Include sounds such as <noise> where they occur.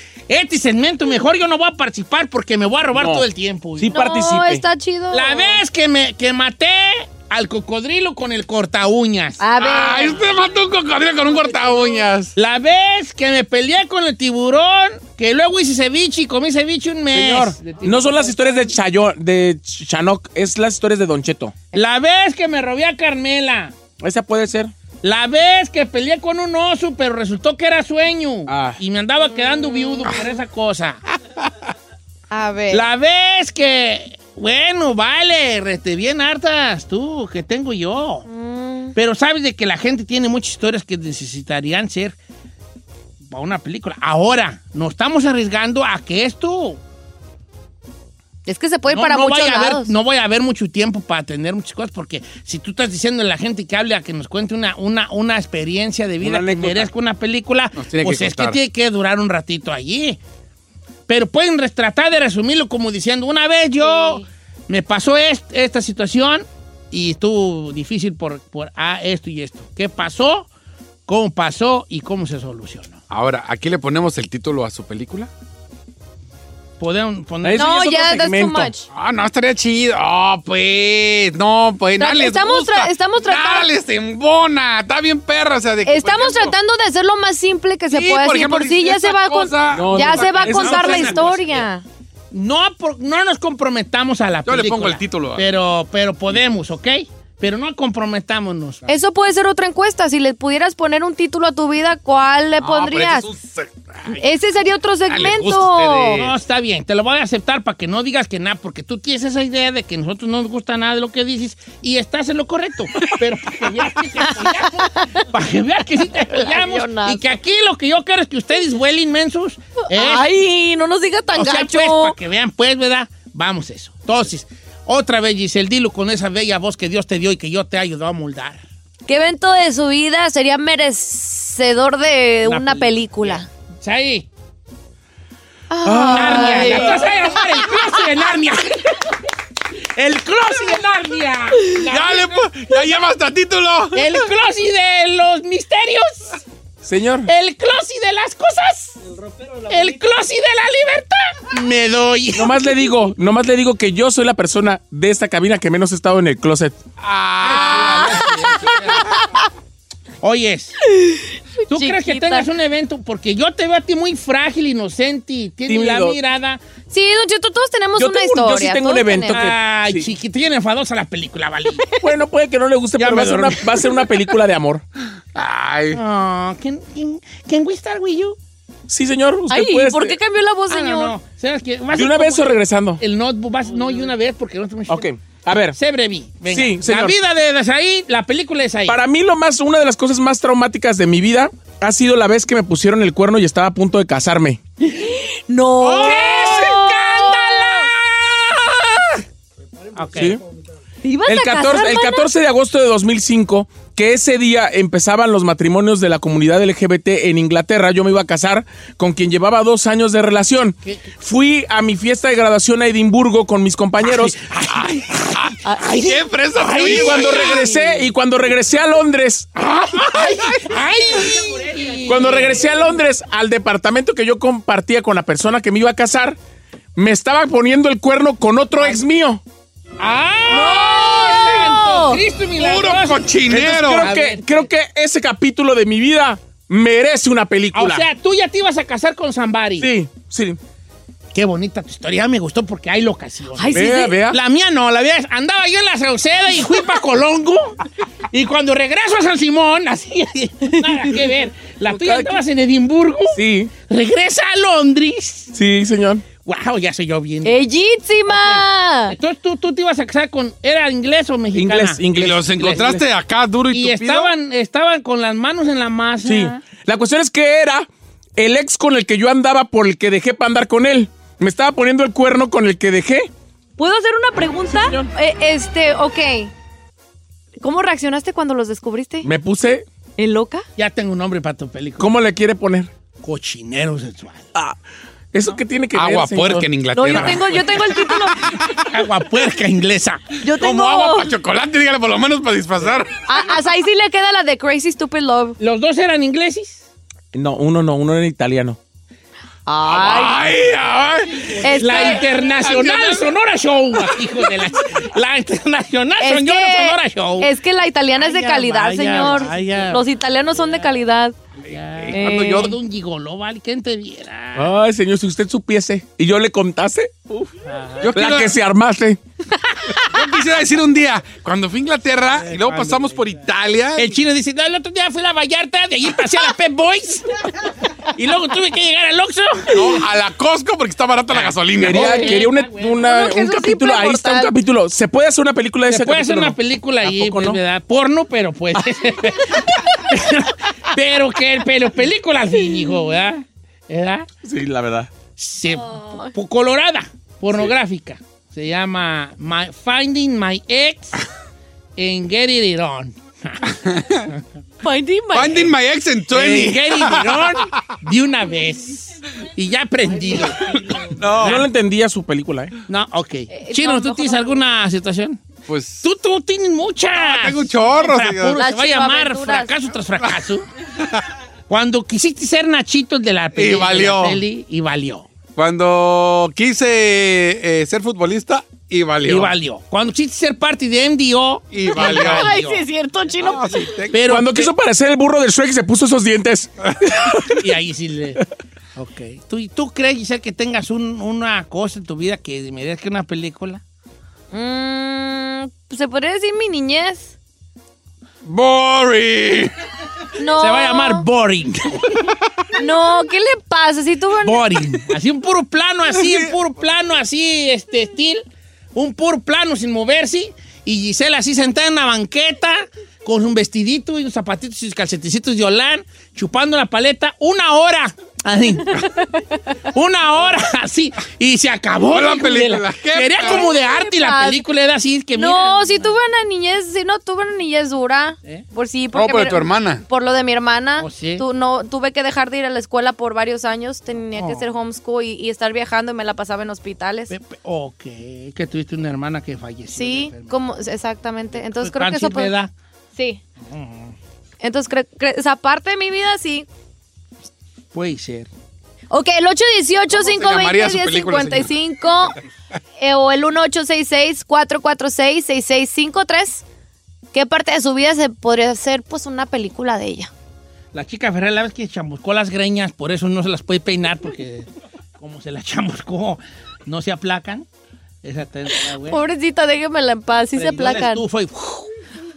Este segmento mejor yo no voy a participar porque me voy a robar No. todo el tiempo. Sí, No, participe. está chido. La vez que me que maté al cocodrilo con el corta uñas. A ver. ¡Ay, este mató un cocodrilo con un corta uñas! La vez que me peleé con el tiburón, que luego hice ceviche y comí ceviche un mes. Señor, no son las historias de Chayo, de Ch- Chanoc, es las historias de Don Cheto. La vez que me robé a Carmela. Esa puede ser. La vez que peleé con un oso, pero resultó que era sueño. Ah. Y me andaba quedando viudo por esa cosa. A ver. La vez que. Bueno, vale, rete bien hartas tú que tengo yo. Pero sabes de que la gente tiene muchas historias que necesitarían ser para una película. Ahora, nos estamos arriesgando a que esto. Es que se puede ir No, para no muchos vaya a haber- lados. no voy a haber mucho tiempo para atender muchas cosas, porque si tú estás diciendo a la gente que hable a que nos cuente una, una, una experiencia de vida Una que anécdota. merezca una película, Nos pues tiene que es que contar. tiene que durar un ratito allí. Pero pueden res- tratar de resumirlo como diciendo, una vez yo me pasó est- esta situación y estuvo difícil por, por ah, esto y esto. ¿Qué pasó? ¿Cómo pasó? ¿Y cómo se solucionó? Ahora, ¿aquí le ponemos el título a su película? Podemos poner... Eso No, ya es ya, otro that's too segmento. much. Ah, no, estaría chido. Oh, pues, no, pues, nada Tra- les estamos gusta. tra- estamos Nada tratando- les embona. Está bien perro, o sea, de que, por Estamos ejemplo- tratando de hacer lo más simple que se Sí, pueda por decir. ejemplo, Por sí, ya esta se va a con- cosa- No, ya no, se va a esa no contar es la una historia. No, por- no nos comprometamos a la Yo le película. pongo el título. Pero, pero podemos, ¿ok? Pero no comprometámonos. Eso puede ser otra encuesta. Si le pudieras poner un título a tu vida, ¿cuál Ah, pues, le pondrías? Ese sería otro segmento. No, está bien, te lo voy a aceptar para que no digas que nada, porque tú tienes esa idea de que a nosotros no nos gusta nada de lo que dices y estás en lo correcto. Pero para que veas que te apoyamos, para que veas que sí te apoyamos Avionazo. y que aquí lo que yo quiero es que ustedes vuelen mensos. es- Ay, no nos diga tan eh. o sea, gacho. pues, para que vean, pues, ¿verdad? Vamos eso. Entonces, otra vez, Giselle, dilo con esa bella voz que Dios te dio y que yo te he ayudado a moldar. ¿Qué evento de su vida sería merecedor de Una una, película. película? ¡Sai! ¡Narnia! ¡Ya estás ahí, hombre, ¡El closet de Narnia! <laughs> ¡El closet de Narnia! ¡Ya, le pu- ya lleva hasta título! ¡El closet de los misterios! Señor. ¡El closet de las cosas! ¡El closet de la libertad! ¡Me doy! <laughs> Nomás le digo, nomás le digo que yo soy la persona de esta cabina que menos he estado en el closet. Oyes, ¿tú crees que Chiquita. tengas un evento? Porque yo te veo a ti muy frágil, inocente y tienes la Tímido. mirada. Sí, Don Cheto, todos tenemos Yo una tengo un- historia. yo sí tengo un todos evento tenemos. que- Ay, sí. chiquita, bien enfadosa la película, Vali. Bueno, puede que no le guste, Ya pero me va a, ser una, dormí. va a ser una película de amor. Ay. Oh, can, can, can we start with you? Sí, señor, usted Ay, puede. ¿por qué cambió la voz, Ah, señor? no, no. ¿Sabes qué? Va a ¿De ser una vez como o regresando? El notebook, vas- no, y una vez, porque no tengo Ok, a ver. Sé brevi. Venga. Sí, la señor. vida de Dazaí, la película es ahí. Para mí lo más, una de las cosas más traumáticas de mi vida ha sido la vez que me pusieron el cuerno y estaba a punto de casarme. No. Ok. ¿Sí? ¿Te ibas El a 14, casar, el mana? 14 de agosto de 2005, que ese día empezaban los matrimonios de la comunidad LGBT en Inglaterra, yo me iba a casar con quien llevaba dos años de relación. Fui a mi fiesta de graduación a Edimburgo con mis compañeros. Ay, siempre eso y cuando regresé, y cuando regresé a Londres, ¡Ay! cuando regresé a Londres al departamento que yo compartía con la persona que me iba a casar, me estaba poniendo el cuerno con otro ex mío. ¡Ah! ¡No! ¡Cristo ¡Puro milagroso! cochinero! Creo que, creo que ese capítulo de mi vida merece una película. O sea, tú ya te ibas a casar con Zambari. sí, sí. Qué bonita tu historia. Me gustó porque hay locación. Ay, sí, Vea, sí. vea. La mía no, la mía es- andaba yo en la Sauceda y fui para Colongo. Y cuando regreso a San Simón, así, nada que ver. La tuya cada andabas en Edimburgo. Sí, Regresa a Londres. sí, señor. Wow, ya soy yo Eh. bien. ¡Ellísima! Entonces ¿tú, tú te ibas a casar con. ¿Era inglés o mexicana? Inglés, Y inglés. los inglés, encontraste inglés. acá duro y, Y tupido. estaban, estaban con las manos en la masa. Sí. La cuestión es que era el ex con el que yo andaba por el que dejé para andar con él. Me estaba poniendo el cuerno con el que dejé. ¿Puedo hacer una pregunta? Eh, este, ok. ¿Cómo reaccionaste cuando los descubriste? Me puse. ¿En loca? Ya tengo un nombre para tu película. ¿Cómo le quiere poner? Cochinero sexual. <laughs> ¿Eso qué tiene que ver? Agua señor? puerca en No, Inglaterra. yo tengo, yo tengo el <laughs> título. Agua puerca inglesa. Yo tengo. Como agua para chocolate, dígale por lo menos para disfrazar. A, a Sai sí le queda la de Crazy Stupid Love. ¿Los dos eran ingleses? No, uno no, uno era italiano. Ay. Ay, ay. Este, La Internacional Sonora <laughs> Show. Hijo de la... La Internacional es Sonora, que- Sonora Show. es que la italiana es de Vaya, calidad, vaya, señor. vaya. Los italianos son de calidad. Cuando Eh. yo Todo un gigoló, vale, ¿quién te viera? Ay, señor, si usted supiese y yo le contase, uf, Yo la quiero- que se armaste. Yo quisiera decir un día, cuando fui a Inglaterra y luego pasamos por Italia. El chino dice, no, el otro día fui a la Vallarta, de allí pasé a la Pep <laughs> Boys. y luego tuve que llegar al Oxxo. No, a la Costco porque está barata la gasolina. ¿no? Quería, quería una- una- Uno que un es un capítulo. simple Ahí está un mortal. capítulo. ¿Se puede hacer una película de Se ese puede hacer capítulo? una película ¿A ahí, poco pues, no? ¿verdad? Porno, pero <laughs> pues... <laughs> pero que pero película al fin, hijo, ¿verdad? ¿Verdad? Sí, la verdad. Se- po- colorada, pornográfica. Se llama My- Finding My Ex and Get It On. Finding my- Finding my ex en 20. En Get It On de una vez. Y ya aprendido. Yo no le entendía su película, ¿eh? No, ok. Chino, no, ¿tú no, tienes no. alguna situación? Pues Tú, tú tienes muchas. Ah, tengo un chorro, Fra- puro, señor. Se Las va a llamar chivaventuras. fracaso tras fracaso. Cuando quisiste ser Nachito el de la peli, de la valió. peli, y valió. cuando quise eh, ser futbolista y Y valió. valió. Cuando quisiste ser parte de MDO. Y valió. Ay, sí es cierto, chino. Ah, sí, te- Pero Cuando quiso parecer el burro del Shrek, se puso esos dientes. Y ahí sí le. Ok. ¿Tú, tú crees, Giselle, que tengas un- una cosa en tu vida que merezca una película? Mm, se podría decir mi niñez. ¡Boring! No. Se va a Oh. llamar <laughs> Boring. No, ¿qué le pasa? Si tuvo una- Boring. Así un puro plano, así, un puro plano, así, este estilo. Un puro plano sin moverse. Y Gisela así sentada en la banqueta, con un vestidito y unos zapatitos y sus calceticitos de Olan, chupando la paleta, una hora. Así. <laughs> una hora, así. Y se acabó La hijo de película. ¿Qué Sería pasa? como de arte y la pasa? película era así, que No, mira. si tuve una niñez, si no tuve una niñez dura. ¿Eh? Por sí, porque por mi- tu hermana. Por lo de mi hermana. Oh, sí. Tu- no, tuve que dejar de ir a la escuela por varios años. Tenía Oh. que hacer homeschool y, y estar viajando y me la pasaba en hospitales. Pe- pe- Ok, que tuviste una hermana que falleció. Pues Sí, como exactamente. Entonces Entonces creo que eso fue- ¿verdad? Sí. Mm. Entonces, cre- cre- esa parte de mi vida sí. Puede ser. Ok, el 818 se llamaría su 520 película, 1055 eh, o el 1866 446 6653 ¿Qué parte de su vida se podría hacer pues una película de ella? La chica Ferrer, la vez que chamuscó las greñas, por eso no se las puede peinar, <laughs> porque como se las chamuscó, no se aplacan. Esa tensa, güey. Pobrecita, déjenmela en paz, sí se Prendió la aplacan. estufa Y,